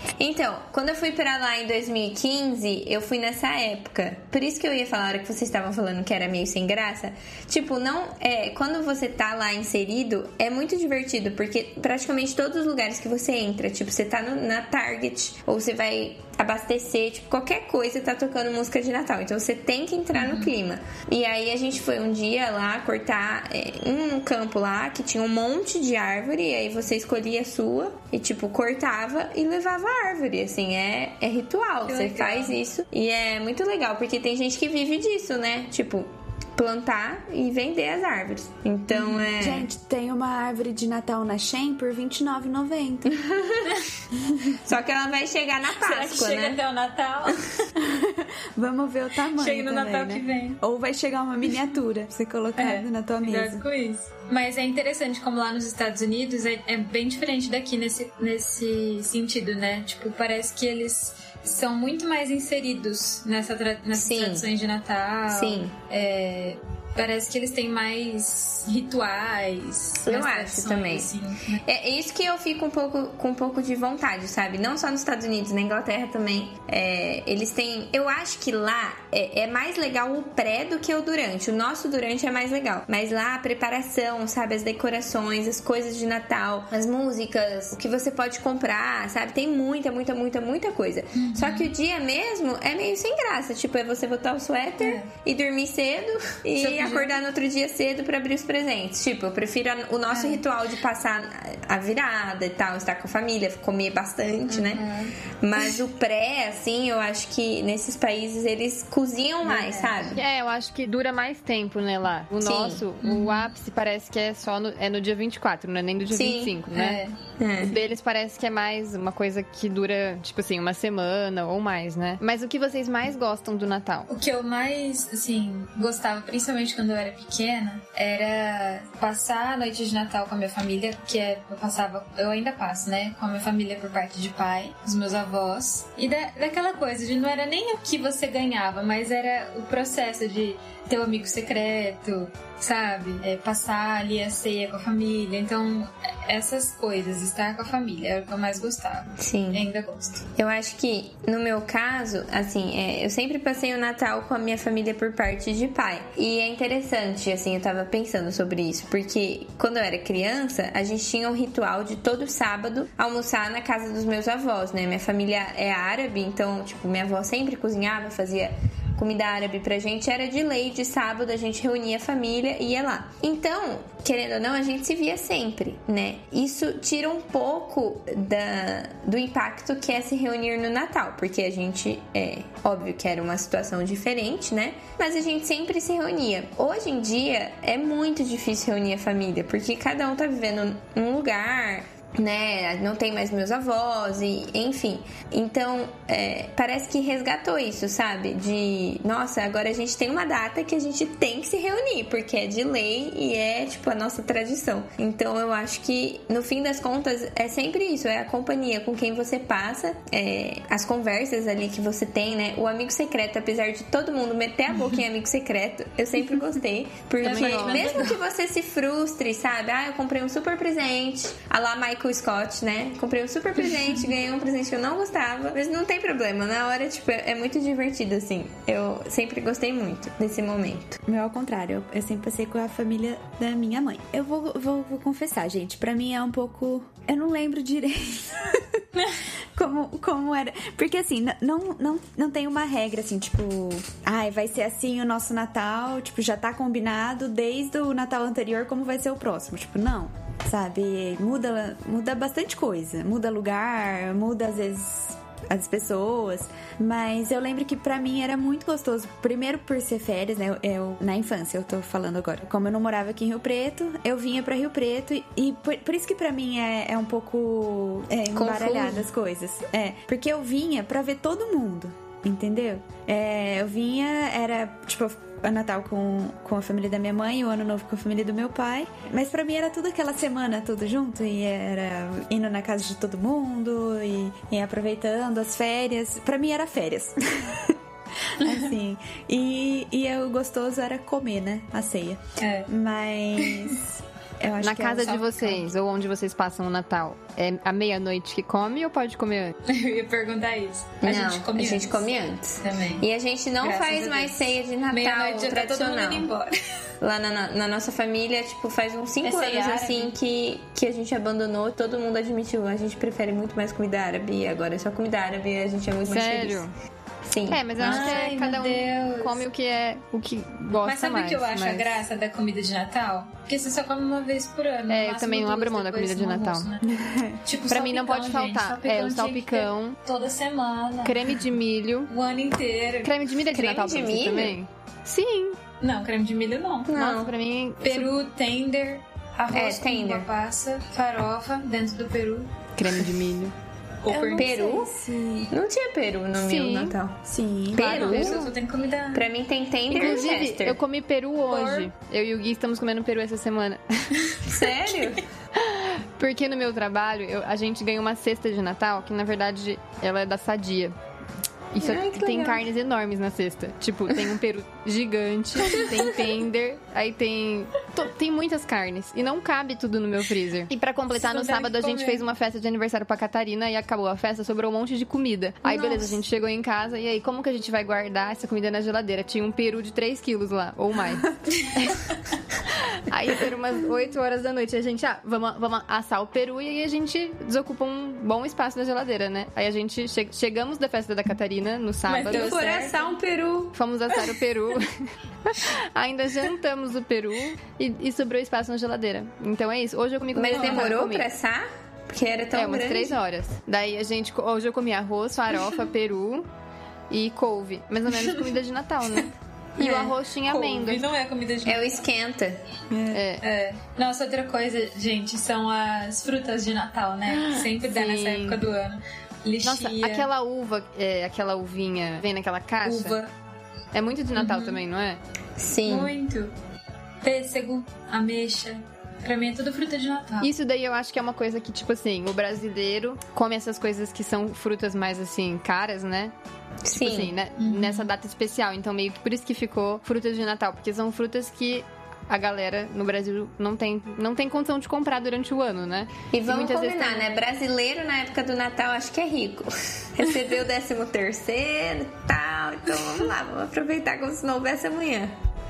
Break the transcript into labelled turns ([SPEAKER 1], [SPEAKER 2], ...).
[SPEAKER 1] Então, quando eu fui pra lá em 2015, eu fui nessa época. Por isso que eu ia falar a hora que vocês estavam falando que era meio sem graça. Tipo, não é, quando você tá lá inserido, é muito divertido, porque praticamente todos os lugares que você entra, tipo, você tá no- na Target ou você vai abastecer, tipo, qualquer coisa tá tocando música de Natal. Então você tem que entrar no clima. E aí a gente foi um dia lá cortar é, um campo lá que tinha um monte de árvore, e aí você escolhia a sua e, tipo, cortava e levava a árvore. Assim, é, é ritual.
[SPEAKER 2] Que
[SPEAKER 1] você
[SPEAKER 2] legal.
[SPEAKER 1] faz isso. E é muito legal, porque tem gente que vive disso, né? Tipo. plantar e vender as árvores. Então é.
[SPEAKER 3] Gente, tem uma árvore de Natal na Shein por R$29,90.
[SPEAKER 1] Só que ela vai chegar na
[SPEAKER 2] Será que
[SPEAKER 1] Páscoa,
[SPEAKER 2] chega
[SPEAKER 1] né?
[SPEAKER 2] até o Natal?
[SPEAKER 3] Vamos ver o tamanho
[SPEAKER 2] Chega no
[SPEAKER 3] também,
[SPEAKER 2] Natal
[SPEAKER 3] né?
[SPEAKER 2] que É, vem.
[SPEAKER 3] Ou vai chegar uma miniatura pra você colocar na tua mesa.
[SPEAKER 2] cuidado com isso. Mas é interessante como lá nos Estados Unidos é, é bem diferente daqui nesse, nesse sentido, né? Tipo, parece que eles são muito mais inseridos nessa tra- nessas
[SPEAKER 1] Sim.
[SPEAKER 2] tradições de Natal.
[SPEAKER 1] Sim.
[SPEAKER 2] É, parece que eles têm mais rituais.
[SPEAKER 1] Eu
[SPEAKER 2] mais
[SPEAKER 1] acho
[SPEAKER 2] tradições,
[SPEAKER 1] também.
[SPEAKER 2] assim, né?
[SPEAKER 1] É isso que eu fico um pouco, com um pouco de vontade, sabe? Não só nos Estados Unidos, na Inglaterra também. É, eles têm. Eu acho que lá é, é mais legal o pré do que o durante. O nosso durante é mais legal. Mas lá a preparação, sabe? As decorações, as coisas de Natal, as músicas, o que você pode comprar, sabe? Tem muita, muita, muita, muita coisa. Só que o dia mesmo é meio sem graça. Tipo, é você botar o suéter
[SPEAKER 2] É.
[SPEAKER 1] e dormir cedo e
[SPEAKER 2] Seu pijama.
[SPEAKER 1] acordar no outro dia cedo pra abrir os presentes. Tipo, eu prefiro a- o nosso
[SPEAKER 2] É.
[SPEAKER 1] ritual de passar a virada e tal, estar com a família, comer bastante, né?
[SPEAKER 2] Uhum.
[SPEAKER 1] Mas o pré, assim, eu acho que nesses países eles cozinham mais, sabe?
[SPEAKER 4] É, eu acho que dura mais tempo, né, lá. O
[SPEAKER 1] Sim.
[SPEAKER 4] nosso,
[SPEAKER 2] Uhum.
[SPEAKER 4] o ápice parece que é só no, é no dia 24, não é nem do dia
[SPEAKER 1] Sim.
[SPEAKER 4] 25, né?
[SPEAKER 2] É.
[SPEAKER 4] O
[SPEAKER 1] É.
[SPEAKER 4] deles parece que é mais uma coisa que dura, tipo assim, uma semana ou mais, né? Mas o que vocês mais gostam do Natal?
[SPEAKER 2] O que eu mais, assim, gostava, principalmente quando eu era pequena, era passar a noite de Natal com a minha família, que é, eu passava, eu ainda passo, né? Com a minha família por parte de pai, os meus avós. E da, daquela coisa de não era nem o que você ganhava, mas era o processo de ter um amigo secreto, sabe? É, passar ali a ceia com a família. Então, essas coisas, estar com a família, era o que eu mais gostava.
[SPEAKER 1] Sim.
[SPEAKER 2] E ainda gosto.
[SPEAKER 1] Eu acho que, no meu caso, assim, é, eu sempre passei o Natal com a minha família por parte de pai. E é interessante, assim, eu tava pensando sobre isso, porque quando eu era criança, a gente tinha um ritual de todo sábado almoçar na casa dos meus avós, né? Minha família é árabe, então, tipo, minha avó sempre cozinhava, fazia comida árabe pra gente era de lei, de sábado a gente reunia a família e ia lá. Então, querendo ou não, a gente se via sempre, né? Isso tira um pouco da, do impacto que é se reunir no Natal, porque a gente, é óbvio que era uma situação diferente, né? Mas a gente sempre se reunia. Hoje em dia é muito difícil reunir a família, porque cada um tá vivendo num lugar, né? Não tem mais meus avós, e enfim. Então, é, parece que resgatou isso, sabe? De, nossa, agora a gente tem uma data que a gente tem que se reunir, porque é de lei e é, tipo, a nossa tradição. Então, eu acho que, no fim das contas, é sempre isso: é a companhia com quem você passa, é, as conversas ali que você tem, né? O amigo secreto, apesar de todo mundo meter a boca em amigo secreto, eu sempre gostei, porque
[SPEAKER 2] Também gosto.
[SPEAKER 1] mesmo mesmo que você se frustre, sabe? Ah, eu comprei um super presente. A lá Michael Scott, né? Comprei um super presente, ganhei um presente que eu não gostava. Mas não tem problema. Na hora, tipo, é é muito divertido, assim. Eu sempre gostei muito desse momento.
[SPEAKER 3] O Meu, ao contrário, eu, eu sempre passei com a família da minha mãe. Eu vou, vou, vou confessar, gente, pra mim é um pouco. Eu não lembro direito como, como era. Porque assim, n- não, não, não tem uma regra assim, tipo, ai, vai ser assim o nosso Natal, tipo, já tá combinado desde o Natal anterior como vai ser o próximo. Tipo, não. Sabe, muda, muda bastante coisa. Muda lugar, muda às vezes as pessoas, mas eu lembro que pra mim era muito gostoso. Primeiro por ser férias, né? Eu, eu- na infância, eu tô falando agora. Como eu não morava aqui em Rio Preto, eu vinha pra Rio Preto e, e por, por isso que pra mim é, é um pouco é, embaralhado
[SPEAKER 1] Confuso.
[SPEAKER 3] as coisas. É, porque eu vinha pra ver todo mundo, entendeu? É, eu vinha, era tipo o Natal com, com a família da minha mãe, o Ano Novo com a família do meu pai. Mas pra mim era tudo aquela semana, tudo junto. E era indo na casa de todo mundo e, e aproveitando as férias. Pra mim era férias. assim. E, e é o gostoso era comer, né? A ceia.
[SPEAKER 2] É.
[SPEAKER 3] Mas. Eu acho
[SPEAKER 4] Na
[SPEAKER 3] que
[SPEAKER 4] casa
[SPEAKER 3] é o-
[SPEAKER 4] de vocês, ou onde vocês passam o Natal, é à meia-noite que come ou pode comer antes?
[SPEAKER 2] Eu ia perguntar isso. A
[SPEAKER 1] não,
[SPEAKER 2] gente come
[SPEAKER 1] a gente
[SPEAKER 2] antes.
[SPEAKER 1] come antes.
[SPEAKER 2] Também.
[SPEAKER 1] E a gente não
[SPEAKER 2] Graças
[SPEAKER 1] faz
[SPEAKER 2] a
[SPEAKER 1] mais
[SPEAKER 2] Deus.
[SPEAKER 1] ceia de Natal
[SPEAKER 2] Meia-noite já tá todo mundo indo
[SPEAKER 1] tradicional.
[SPEAKER 2] embora.
[SPEAKER 1] Lá na, na- na nossa família, tipo, faz uns 5
[SPEAKER 2] ceia
[SPEAKER 1] anos
[SPEAKER 2] é árabe?
[SPEAKER 1] assim que, que a gente abandonou, todo mundo admitiu. A gente prefere muito mais comida árabe e agora é só comida árabe e a gente é muito
[SPEAKER 4] Sério?
[SPEAKER 1] mais feliz. Sim.
[SPEAKER 4] É, mas eu acho que
[SPEAKER 2] Ai,
[SPEAKER 4] é,
[SPEAKER 2] meu
[SPEAKER 4] cada um
[SPEAKER 2] Deus.
[SPEAKER 4] come o que é o que gosta
[SPEAKER 2] Mas sabe
[SPEAKER 4] mais.
[SPEAKER 2] o que eu acho a
[SPEAKER 4] mas-
[SPEAKER 2] graça da comida de Natal? Porque você só come uma vez por ano.
[SPEAKER 4] É,
[SPEAKER 2] no
[SPEAKER 4] eu
[SPEAKER 2] máximo
[SPEAKER 4] também não
[SPEAKER 2] duas
[SPEAKER 4] abro mão da
[SPEAKER 2] depois
[SPEAKER 4] comida de
[SPEAKER 2] no
[SPEAKER 4] Natal.
[SPEAKER 2] né? tipo,
[SPEAKER 4] Pra mim não pode
[SPEAKER 2] salpicão, gente.
[SPEAKER 4] faltar. é, o
[SPEAKER 2] tinha que ter
[SPEAKER 4] salpicão,
[SPEAKER 2] Toda semana.
[SPEAKER 4] creme de milho.
[SPEAKER 2] O ano inteiro.
[SPEAKER 4] Creme de milho é de
[SPEAKER 1] Creme
[SPEAKER 4] Natal
[SPEAKER 1] de
[SPEAKER 4] pra vocês
[SPEAKER 1] milho?
[SPEAKER 4] também? Sim.
[SPEAKER 2] Não, creme de milho não.
[SPEAKER 4] Nossa, pra mim.
[SPEAKER 2] Peru, tender, arroz
[SPEAKER 1] É,
[SPEAKER 2] com
[SPEAKER 1] tender.
[SPEAKER 2] uva passa, farofa dentro do peru.
[SPEAKER 4] Creme de milho.
[SPEAKER 2] Ou
[SPEAKER 3] Eu não
[SPEAKER 2] peru.
[SPEAKER 1] Peru?
[SPEAKER 3] sei se-
[SPEAKER 1] Não tinha peru no
[SPEAKER 4] Sim.
[SPEAKER 1] meu Natal.
[SPEAKER 3] Sim.
[SPEAKER 1] Peru?
[SPEAKER 2] Isso tudo tem comida.
[SPEAKER 1] Pra mim tem tender e
[SPEAKER 4] Inclusive,
[SPEAKER 1] chester.
[SPEAKER 4] eu comi peru hoje. Eu e o Gui estamos comendo peru essa semana.
[SPEAKER 1] Sério?
[SPEAKER 4] Porque no meu trabalho, eu- a gente ganha uma cesta de Natal, que na verdade ela é da Sadia. E só
[SPEAKER 1] Ai, que
[SPEAKER 4] tem
[SPEAKER 1] legal.
[SPEAKER 4] carnes enormes na cesta. Tipo, tem um peru gigante, tem tender, aí tem. to- tem muitas carnes. E não cabe tudo no meu freezer. E pra completar, no
[SPEAKER 2] Vocês não deram
[SPEAKER 4] sábado a
[SPEAKER 2] que
[SPEAKER 4] gente
[SPEAKER 2] comer.
[SPEAKER 4] fez uma festa de aniversário pra Catarina e acabou a festa, sobrou um monte de comida. Aí, beleza, a
[SPEAKER 1] Nossa.
[SPEAKER 4] gente chegou em casa e aí, como que a gente vai guardar essa comida na geladeira? Tinha um peru de 3 quilos lá, ou mais. Aí eram umas 8 horas da noite. E a gente, ah, vamos, vamos assar o peru e aí a gente desocupa um bom espaço na geladeira, né? Aí a gente che- chegamos da festa da Catarina no sábado.
[SPEAKER 2] deu
[SPEAKER 1] Por
[SPEAKER 2] certo.
[SPEAKER 1] assar um peru.
[SPEAKER 4] Fomos assar o peru. Ainda jantamos o peru e, e sobrou espaço na geladeira. Então é isso. Hoje eu comi comida
[SPEAKER 1] Mas
[SPEAKER 4] que eu não
[SPEAKER 1] demorou
[SPEAKER 4] comi.
[SPEAKER 1] pra assar? Porque era tão
[SPEAKER 4] É, umas
[SPEAKER 1] grande.
[SPEAKER 4] três horas. Daí a gente. co- Hoje eu comi arroz, farofa, peru e couve. Mais ou menos comida de Natal, né? E o arroz tinha amêndoa.
[SPEAKER 2] Couve não é comida de
[SPEAKER 1] É o esquenta.
[SPEAKER 4] É.
[SPEAKER 2] É. Nossa, outra coisa, gente, são as frutas de Natal, né? Que sempre dá nessa
[SPEAKER 4] Ah, Sim.
[SPEAKER 2] época do ano. Lixia,
[SPEAKER 4] Nossa, aquela uva, é, aquela uvinha, vem naquela caixa.
[SPEAKER 2] uva,
[SPEAKER 4] É muito de
[SPEAKER 1] Uhum.
[SPEAKER 4] Natal também, não é?
[SPEAKER 1] Sim.
[SPEAKER 2] muito. Pêssego, ameixa. Pra mim é tudo fruta de
[SPEAKER 1] Ah.
[SPEAKER 2] Natal.
[SPEAKER 4] Isso daí eu acho que é uma coisa que, tipo assim, o brasileiro come essas coisas que são frutas mais, assim, caras, né?
[SPEAKER 1] Sim. Uhum.
[SPEAKER 4] Tipo assim, né? nessa data especial. Então, meio que por isso que ficou frutas de Natal, porque são frutas que a galera no Brasil não tem, não tem condição de comprar durante o ano, né?
[SPEAKER 1] E vamos
[SPEAKER 4] muitas vezes
[SPEAKER 1] combinar,
[SPEAKER 4] tem-
[SPEAKER 1] né? Brasileiro na época do Natal acho que é rico. Recebeu o décimo terceiro e tal. Então vamos lá, vamos aproveitar como se não houvesse amanhã.